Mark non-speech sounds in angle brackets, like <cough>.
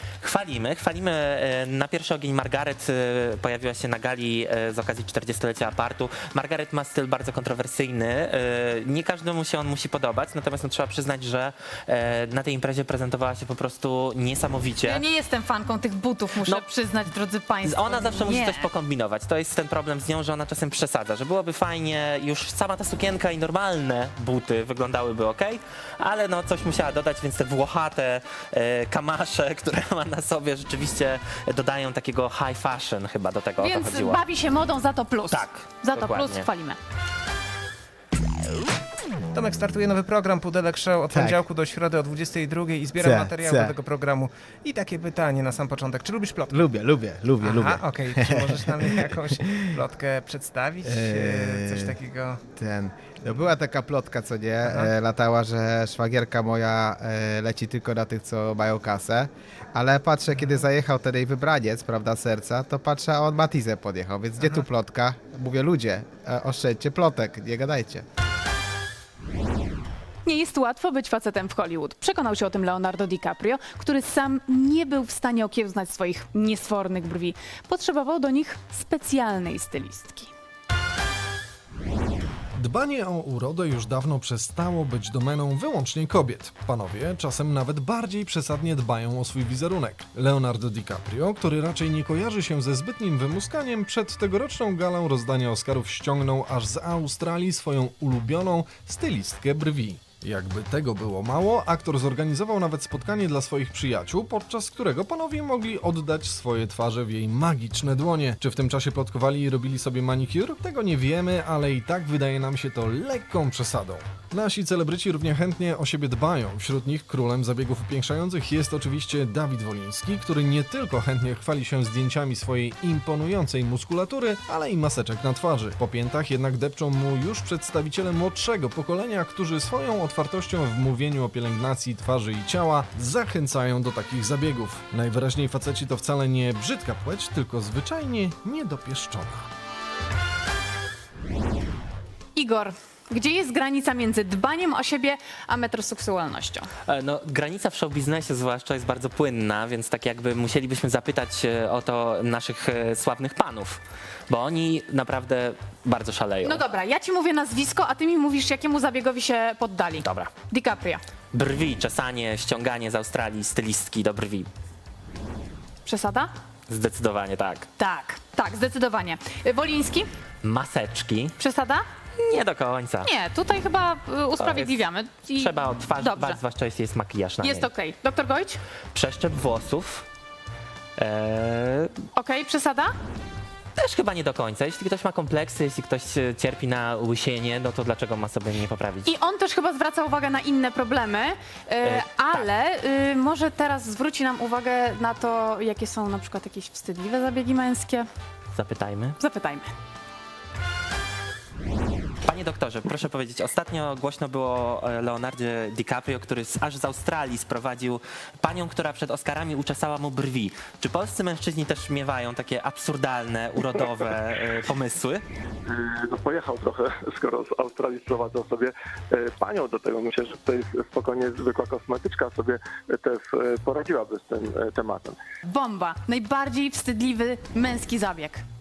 Chwalimy, chwalimy. e, Na pierwszy ogień Margaret e, pojawiła się na gali e, z okazji 40-lecia apartu. Margaret ma styl bardzo kontrowersyjny. Nie każdemu się on musi podobać, natomiast no, trzeba przyznać, że na tej imprezie prezentowała się po prostu niesamowicie. Ja nie jestem fanką tych butów, muszę No, przyznać, drodzy Państwo. Ona zawsze musi nie. coś pokombinować. To jest ten problem z nią, że ona czasem przesadza, że byłoby fajnie, już sama ta sukienka i normalne buty wyglądały ok, ale no coś musiała dodać, więc te włochate kamasze, <laughs> które ma na sobie, rzeczywiście dodają takiego high fashion chyba do tego o to Więc chodziło. bawi się modą za to plus. Tak, Za to dokładnie. plus chwalimy. Tomek startuje nowy program Pudelek Show od Tak. poniedziałku do środy o 22 i zbieram Chcę, materiały do tego programu. I takie pytanie na sam początek. Czy lubisz plotki? Lubię, lubię, lubię, Aha, lubię. okej. Czy możesz nam <laughs> jakąś plotkę przedstawić? Eee, Coś takiego? Ten. No była taka plotka, co nie, Aha. e, latała, że szwagierka moja e, leci tylko na tych, co mają kasę, ale patrzę, kiedy zajechał ten jej wybraniec, prawda, serca, to patrzę, a on Matizę podjechał, więc gdzie tu plotka? Mówię, ludzie, e, oszczędźcie plotek, nie gadajcie. Nie jest łatwo być facetem w Hollywood. Przekonał się o tym Leonardo DiCaprio, który sam nie był w stanie okiełznać swoich niesfornych brwi. Potrzebował do nich specjalnej stylistki. Dbanie o urodę już dawno przestało być domeną wyłącznie kobiet. Panowie czasem nawet bardziej przesadnie dbają o swój wizerunek. Leonardo DiCaprio, który raczej nie kojarzy się ze zbytnim wymuskaniem, przed tegoroczną galą rozdania Oscarów ściągnął aż z Australii swoją ulubioną stylistkę brwi. Jakby tego było mało, aktor zorganizował nawet spotkanie dla swoich przyjaciół, podczas którego panowie mogli oddać swoje twarze w jej magiczne dłonie. Czy w tym czasie plotkowali i robili sobie manicure? Tego nie wiemy, ale i tak wydaje nam się to lekką przesadą. Nasi celebryci równie chętnie o siebie dbają. Wśród nich królem zabiegów upiększających jest oczywiście Dawid Woliński, który nie tylko chętnie chwali się zdjęciami swojej imponującej muskulatury, ale i maseczek na twarzy. Po piętach jednak depczą mu już przedstawiciele młodszego pokolenia, którzy swoją otwartością w mówieniu o pielęgnacji twarzy i ciała zachęcają do takich zabiegów. Najwyraźniej faceci to wcale nie brzydka płeć, tylko zwyczajnie niedopieszczona. Igor, gdzie jest granica między dbaniem o siebie a metroseksualnością? E, No, granica w show biznesie zwłaszcza jest bardzo płynna, więc tak jakby musielibyśmy zapytać e, o to naszych e, sławnych panów, bo oni naprawdę bardzo szaleją. No dobra, ja ci mówię nazwisko, a ty mi mówisz, jakiemu zabiegowi się poddali. Dobra. DiCaprio. Brwi, czesanie, ściąganie z Australii stylistki do brwi. Przesada? Zdecydowanie tak. Tak, tak, zdecydowanie. Y, Woliński? Maseczki? Przesada? Nie do końca. Nie, tutaj chyba y, usprawiedliwiamy. I... Trzeba o twarz Dobrze. zwłaszcza jeśli jest makijaż na Jest niej. okej. Doktor Gojć? Przeszczep włosów. Eee, Okej, przesada? też chyba nie do końca. Jeśli ktoś ma kompleksy, jeśli ktoś e, cierpi na łysienie, no to dlaczego ma sobie nie poprawić? I on też chyba zwraca uwagę na inne problemy, y, E, ale y, może teraz zwróci nam uwagę na to, jakie są na przykład jakieś wstydliwe zabiegi męskie. Zapytajmy. Zapytajmy. Panie doktorze, proszę powiedzieć, ostatnio głośno było o Leonardzie DiCaprio, który z, aż z Australii sprowadził panią, która przed Oscarami uczesała mu brwi. Czy polscy mężczyźni też miewają takie absurdalne, urodowe e, pomysły? Yy, no pojechał trochę, <laughs> skoro z Australii sprowadzał sobie e, panią do tego. Myślę, że tutaj spokojnie zwykła kosmetyczka sobie też e, poradziłaby z tym e, tematem. Bomba. Najbardziej wstydliwy męski zabieg.